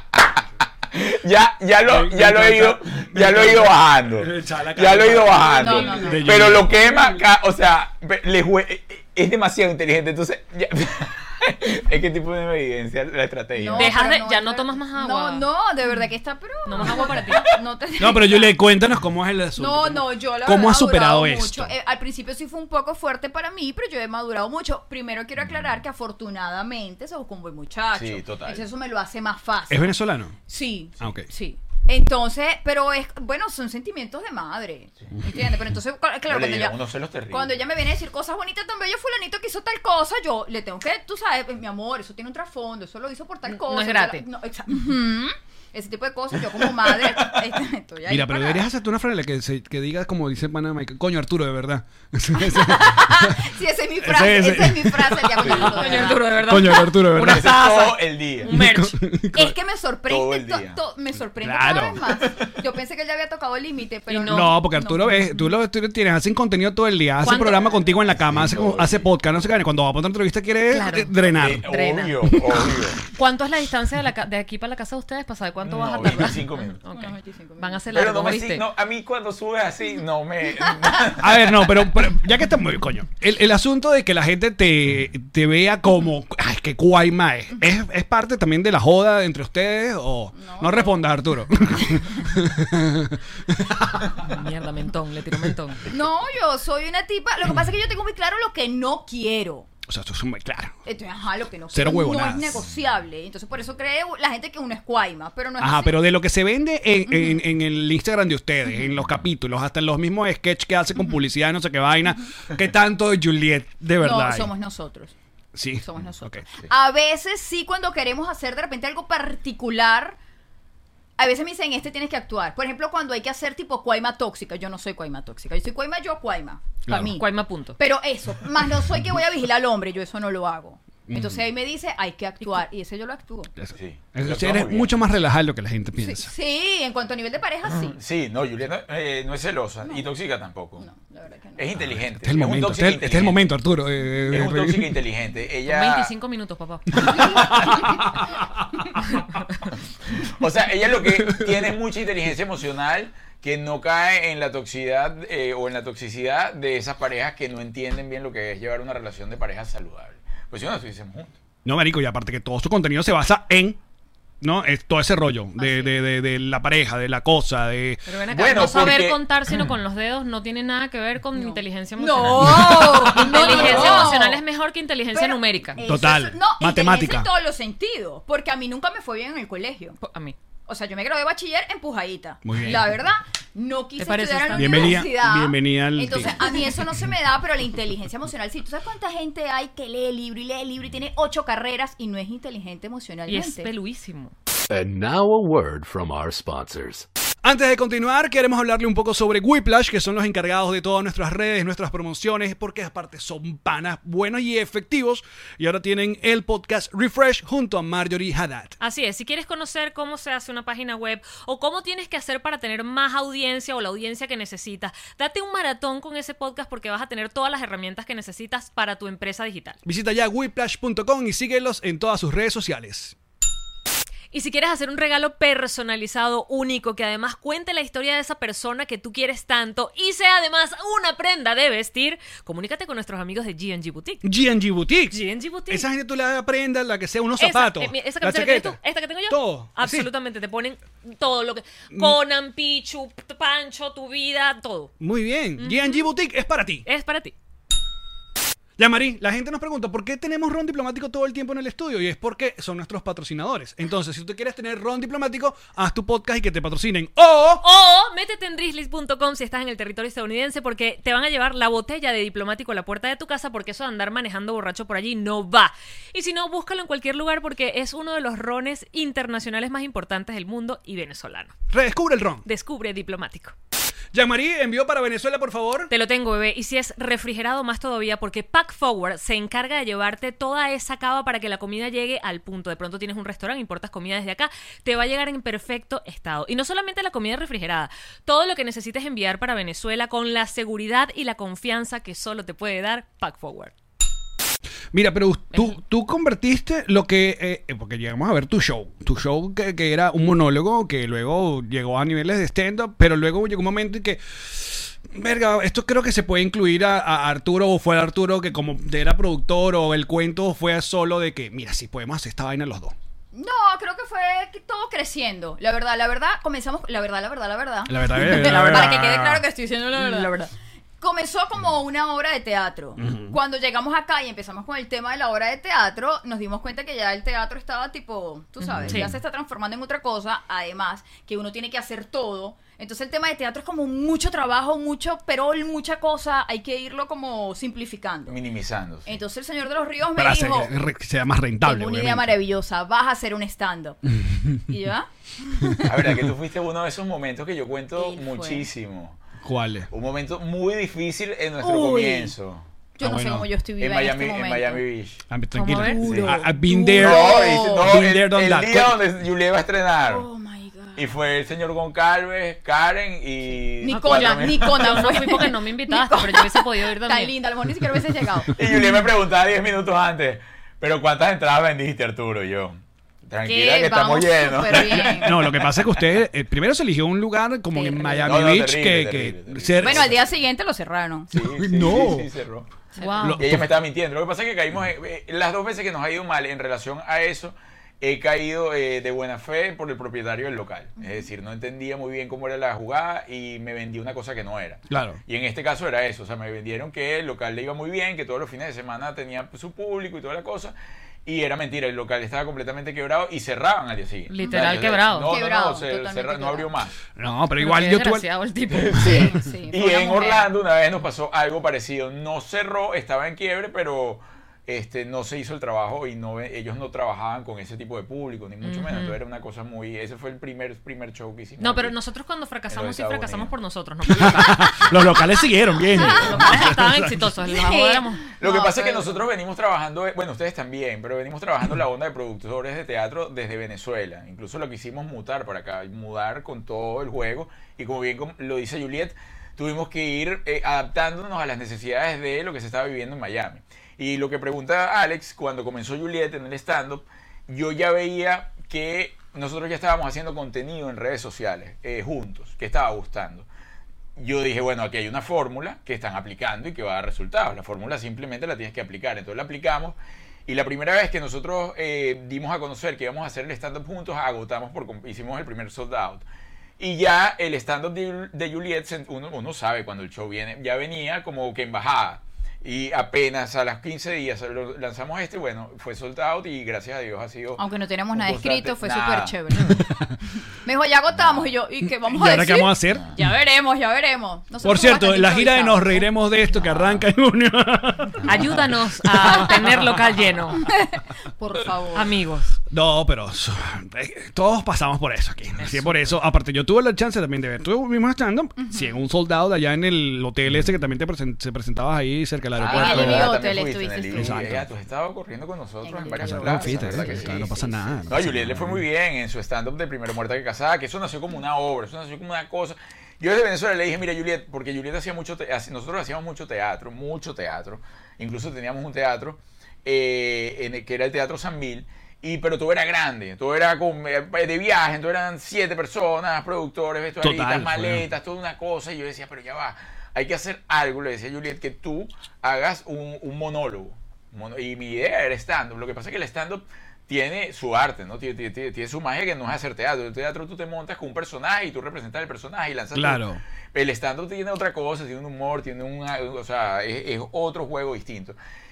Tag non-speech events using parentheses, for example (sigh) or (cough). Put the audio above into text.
Ya, ya lo, ya lo he ido, ya lo he ido bajando. Ya lo he ido bajando. No, no, no. Pero lo quema, ca- o sea, pe- le jue- e, es demasiado inteligente. Entonces, ya- (laughs) es que tipo de evidencia la estrategia. No, Dejas pero de- ya no Arturo, tomas más agua. No, no, de verdad que está, pero. No más agua para ti. No, te- No, pero Juliet, cuéntanos cómo es el asunto. No, no, yo la ¿Cómo verdad has superado he madurado esto? mucho. Eh, al principio sí fue un poco fuerte para mí, pero yo he madurado mucho. Primero quiero aclarar que afortunadamente se buscó un buen muchacho. Sí, total. Entonces eso me lo hace más fácil. ¿Es venezolano? Sí. Ah, ok. Sí. Entonces, pero es, bueno, son sentimientos de madre. ¿Entiendes? Pero entonces, cu- Pero le claro, cuando llegan ella, unos celos terribles. cuando ella me viene a decir cosas bonitas, tan bello fulanito que hizo tal cosa, yo le tengo que, tú sabes, eh, mi amor, eso tiene un trasfondo, eso lo hizo por tal No cosa. es eso gratis. la- no, exa- Ujú. Ese tipo de cosas, yo como madre, (laughs) este, estoy ahí Mira, pero para- deberías hacerte una frase que, se- que diga como dice Panamá. Coño, Arturo, de (laughs) verdad. (laughs) Sí, esa es mi frase, Ese- esa es mi frase. el diablo, de Coño, verdad. Arturo, de verdad. Coño, Arturo, de Ese verdad. es todo el día. Un merch. Es que Todo me el sorprende, día. to- to- me sorprende cada Claro. vez más. Yo pensé que él ya había tocado el límite, pero Y no. No, porque Arturo no. ves, tú lo tú lo tienes, hacen contenido todo el día, hace ¿Cuánto? programa contigo en la cama, hace, como- hace podcast, no sé qué, cuando va a poner entrevista quiere Claro. eh, drenar. Eh, Drena. obvio, obvio. (laughs) ¿Cuánto es la distancia de, la ca- de aquí para la casa de ustedes? ¿Para saber cuánto No, vas a tardar? 25 minutos. Ok. Unos 25 Van a ser Pero largos, no me ¿viste? sig- no, a mí cuando subes así, no (laughs) me. A ver, no, pero, pero ya que estamos, coño, el, el asunto de que la gente te, te vea como, ay, que cuaima es, es, es parte también de la joda entre ustedes o no, respondas, Arturo. (laughs) Mierda, mentón, le tiro mentón. No, yo soy una tipa. Lo que pasa es que yo tengo muy claro lo que no quiero. o sea, eso es muy claro. Entonces, ajá, lo que no Cero quiero no huevonadas. es negociable. Entonces, por eso cree la gente que uno es cuaima, pero no es Ajá, así. pero de lo que se vende en, en- en el Instagram de ustedes, en los capítulos, hasta en los mismos sketch que hace con publicidad, no sé qué vaina, ¿qué tanto de Juliet de verdad? No, hay? somos nosotros. sí. Somos nosotros. mm, Ah. Ok. A veces sí, cuando queremos hacer de repente algo particular, a veces me dicen, este tienes que actuar. Por ejemplo, cuando hay que hacer tipo cuaima tóxica. Yo no soy cuaima tóxica. Yo soy cuaima, yo cuaima. Para Claro. mí. Cuaima punto. Pero eso, más no soy que voy a vigilar al hombre, yo eso no lo hago. Entonces ahí me dice, hay que actuar. Y ese yo lo actúo. Eso. Sí. Eso, Lo sí, toma eres muy bien. mucho más relajado de lo que la gente Sí, piensa. sí, en cuanto a nivel de pareja, sí. Sí, no, Juliet no, eh, no es celosa y tóxica tampoco. No, la verdad que no. Es inteligente. Este es el un momento, tóxico este es el- este es el momento, inteligente. Arturo. eh, Es un de- tóxico inteligente. Son Ella, 25 minutos, papá. O sea, ella lo (laughs) que tiene es mucha inteligencia emocional que no cae en la toxicidad eh, o en la toxicidad de esas parejas que no entienden bien lo que es llevar una relación de pareja saludable. Pues si no, estuviésemos juntos. No, marico, y aparte que todo su contenido se basa en, ¿no? Es todo ese rollo Ah, de, de, de, de la pareja, de la cosa, de... Pero ven acá, Bueno, no saber porque- contar sino con los dedos no tiene nada que ver con inteligencia emocional. No, Inteligencia no. emocional es mejor que inteligencia Pero eh, numérica. eso Total, es- no, inteligencia matemática. en todos los sentidos. Porque a mí nunca me fue bien en el colegio. Po- A mí. O sea, yo me gradué de bachiller empujadita. Muy bien. La verdad, no quise ¿Te parece, estudiar en la Sam? Bienvenida- universidad. bienvenida al Entonces, club. a mí eso no se me da, pero la inteligencia emocional, sí. ¿Tú sabes cuánta gente hay que lee libro y lee libro y tiene ocho carreras y no es inteligente Y es emocionalmente? peluísimo. And now a word from our sponsors. Antes de continuar, queremos hablarle un poco sobre Whiplash, que son los encargados de todas nuestras redes, nuestras promociones, porque aparte son panas buenos y efectivos. Y ahora tienen el podcast Refresh junto a Marjorie Haddad. Así es, si quieres conocer cómo se hace una página web o cómo tienes que hacer para tener más audiencia o la audiencia que necesitas, date un maratón con ese podcast porque vas a tener todas las herramientas que necesitas para tu empresa digital. Visita ya whiplash.com y síguelos en todas sus redes sociales. Y si quieres hacer un regalo personalizado, único, que además cuente la historia de esa persona que tú quieres tanto y sea además una prenda de vestir, comunícate con nuestros amigos de GNG Boutique. G&G Boutique. G&G Boutique. Esa gente tú le das prenda, la que sea, unos Esa, zapatos. eh, mi- esa la camiseta que tienes chaqueta. tú, esta que tengo yo. Todo. así. Mm. Absolutamente. Te ponen todo lo que. Conan, Pichu, Pancho, tu vida, todo. Muy bien. G&G Boutique es para ti. Es para ti. Ya, Marí, la gente nos pregunta por qué tenemos ron diplomático todo el tiempo en el estudio y es porque son nuestros patrocinadores. Entonces, si tú quieres tener ron diplomático, haz tu podcast y que te patrocinen. O O métete en drizzlies.com si estás en el territorio estadounidense porque te van a llevar la botella de diplomático a la puerta de tu casa porque eso de andar manejando borracho por allí no va. Y si no, búscalo en cualquier lugar porque es uno de los rones internacionales más importantes del mundo y venezolano. redescubre el ron. Descubre diplomático. Ya, Marí, envío para Venezuela, por favor. Te lo tengo, bebé. Y si es refrigerado, más todavía, porque Pack Forward se encarga de llevarte toda esa cava para que la comida llegue al punto. De pronto tienes un restaurante, importas comida desde acá, te va a llegar en perfecto estado. Y no solamente la comida refrigerada, todo lo que necesites enviar para Venezuela con la seguridad y la confianza que solo te puede dar Pack Forward. Mira, pero tú, tú convertiste lo que... eh, eh, porque llegamos a ver tu show. Tu show que, que era un monólogo que luego llegó a niveles de stand-up, pero luego llegó un momento en que... Verga, esto creo que se puede incluir a, a Arturo o fue Arturo que como era productor o el cuento fue solo de que, mira, si podemos hacer esta vaina los dos. No, creo que fue que todo creciendo. La verdad, la verdad, comenzamos. La verdad, la verdad, la verdad. La (laughs) verdad, la verdad, la Para verdad. que quede claro que estoy diciendo la verdad. Comenzó como una obra de teatro. Cuando llegamos acá y empezamos con el tema de la obra de teatro, nos dimos cuenta que ya el teatro estaba tipo, tú sabes, Sí. ya se está transformando en otra cosa, además que uno tiene que hacer todo. Entonces el tema de teatro es como mucho trabajo, mucho perol, mucha cosa, hay que irlo como simplificando. Minimizando. sí. Entonces el señor de los ríos me Para hacer- dijo, que re- que sea más tengo rentable. una idea obviamente. maravillosa, vas a hacer (laughs) un stand-up. y yo, "Ah, La verdad que tú fuiste uno de esos momentos que yo cuento Sí, fue. muchísimo. ¿Cuál es? Un momento muy difícil en nuestro Uy. comienzo. yo Ah, no sé bueno. cómo yo estoy viva En en, Miami, este en momento. Miami Beach. Ah, tranquila. Duro, I- I've been there. No, y- no, Been el, there, done el that. día donde Julia iba a estrenar. Oh my God. Y fue el señor Goncalves, Karen y. Ni cuatro Conan, mil- ni Conan. No (laughs) fue. fui porque no (laughs) me invitaste, Ni pero yo hubiese podido ir Conan. también. Tan linda, a lo mejor ni siquiera hubiese llegado. (laughs) (laughs) Y Julia me preguntaba 10 minutos antes, ¿pero cuántas entradas vendiste, Arturo? Y yo, tranquila, que estamos Eh, Vamos llenos. súper bien. (laughs) No, lo que pasa es que usted eh, primero se eligió un lugar como en Miami No, no, Beach terrible, que, terrible, que terrible. ser- Bueno, al día siguiente lo cerraron. (laughs) Sí, sí, No. sí, sí, cerró. Wow. Lo- Y ella me estaba mintiendo. Lo que pasa es que caímos, en- eh, las dos veces que nos ha ido mal en relación a eso, he caído eh, de buena fe por el propietario del local. Es decir, no entendía muy bien cómo era la jugada y me vendí una cosa que no era. Claro. Y en este caso era eso, o sea, me vendieron que el local le iba muy bien, que todos los fines de semana tenía su público y toda la cosa. Y era mentira, el local estaba completamente quebrado y cerraban al día siguiente. Literal O sea, yo- quebrado. No, no, Quebrado, no, se- totalmente cerra- no abrió quebrado. más. No, pero igual Qué yo tuve. desgraciado el tipo. Sí, sí. fue Y una en mujer. Orlando una vez nos pasó algo parecido. No cerró, estaba en quiebre, pero este, no se hizo el trabajo y no, ellos no trabajaban con ese tipo de público, ni mucho menos. Entonces era una cosa muy... Ese fue el primer, primer show que hicimos. No, pero aquí. nosotros cuando fracasamos, sí Estados fracasamos Unidos. por nosotros, no por (laughs) los demás. (laughs) Los locales siguieron bien. Los demás estaban exitosos, los demás éramos- Lo que No, pasa es que pero- nosotros venimos trabajando, bueno, ustedes también, pero venimos trabajando la onda de productores de teatro desde Venezuela. Incluso lo quisimos mutar para acá, mudar con todo el juego. Y como bien com- lo dice Juliet, tuvimos que ir eh, adaptándonos a las necesidades de lo que se estaba viviendo en Miami. Y lo que pregunta Alex, cuando comenzó Juliet en el stand-up, yo ya veía que nosotros ya estábamos haciendo contenido en redes sociales eh, juntos, que estaba gustando yo dije, bueno, aquí hay una fórmula que están aplicando y que va a dar resultados. La fórmula simplemente la tienes que aplicar. Entonces la aplicamos y la primera vez que nosotros eh, dimos a conocer que íbamos a hacer el stand-up juntos, agotamos por com- hicimos el primer sold out. Y ya el stand-up de, Jul- de Juliet, se- uno, uno sabe cuando el show viene, ya venía como que en bajada. Y apenas a las 15 días lo- lanzamos este, bueno, fue sold out y gracias a Dios ha sido. Aunque no tenemos nada constante. escrito, fue (laughs) Nada. súper chévere. Me dijo, ya agotamos. Y yo, ¿y qué vamos ¿Y a ahora qué decir? vamos a hacer? Ya veremos, ya veremos. Nosotros Por cierto, bastante la gira de Nos improvisados. Reiremos de esto que arranca en junio. (laughs) Ayúdanos (laughs) a tener local lleno, Por favor. amigos. No, pero so- eh, todos pasamos por eso aquí. Sí, por eso. Aparte, yo tuve la chance también de ver tu mismo stand-up. Sí, en un soldado de allá en el hotel ese que también te presen- se presentabas ahí cerca del Ah, en el aeropuerto. ¿verdad? Vivo También Hotel fuiste en el estuviste Vivo. tú. Y ella, tú has estado corriendo con nosotros en varias Vivo. plazas, Fíjate, ¿verdad que ¿eh? sí? No pasa nada, no No, pasa Juliet le nada. fue muy bien en su stand-up de Primero Muerta que Casada, que eso nació como una obra, eso nació como una cosa. Yo desde Venezuela le dije, mira Juliet, porque Juliet hacía mucho, te- hace- nosotros hacíamos mucho teatro, mucho teatro, incluso teníamos un teatro eh, en el, que era el Teatro San Mil, y, pero todo era grande, todo era con- eh, de viaje, todo eran siete personas, productores, vestuaristas, Total, fue- maletas estás toda una cosa y yo decía, pero ya va, hay que hacer algo, le decía a Juliet, que tú hagas un, un monólogo. Mono- y mi idea era stand-up. Lo que pasa es que el stand-up tiene su arte, ¿no? Tiene, tiene- tiene- tiene su magia que no es hacer teatro. El teatro tú te montas con un personaje y tú representas el personaje y lanzas... tu- Claro. El stand-up tiene otra cosa, tiene un humor, tiene un... O sea, es- es otro juego distinto.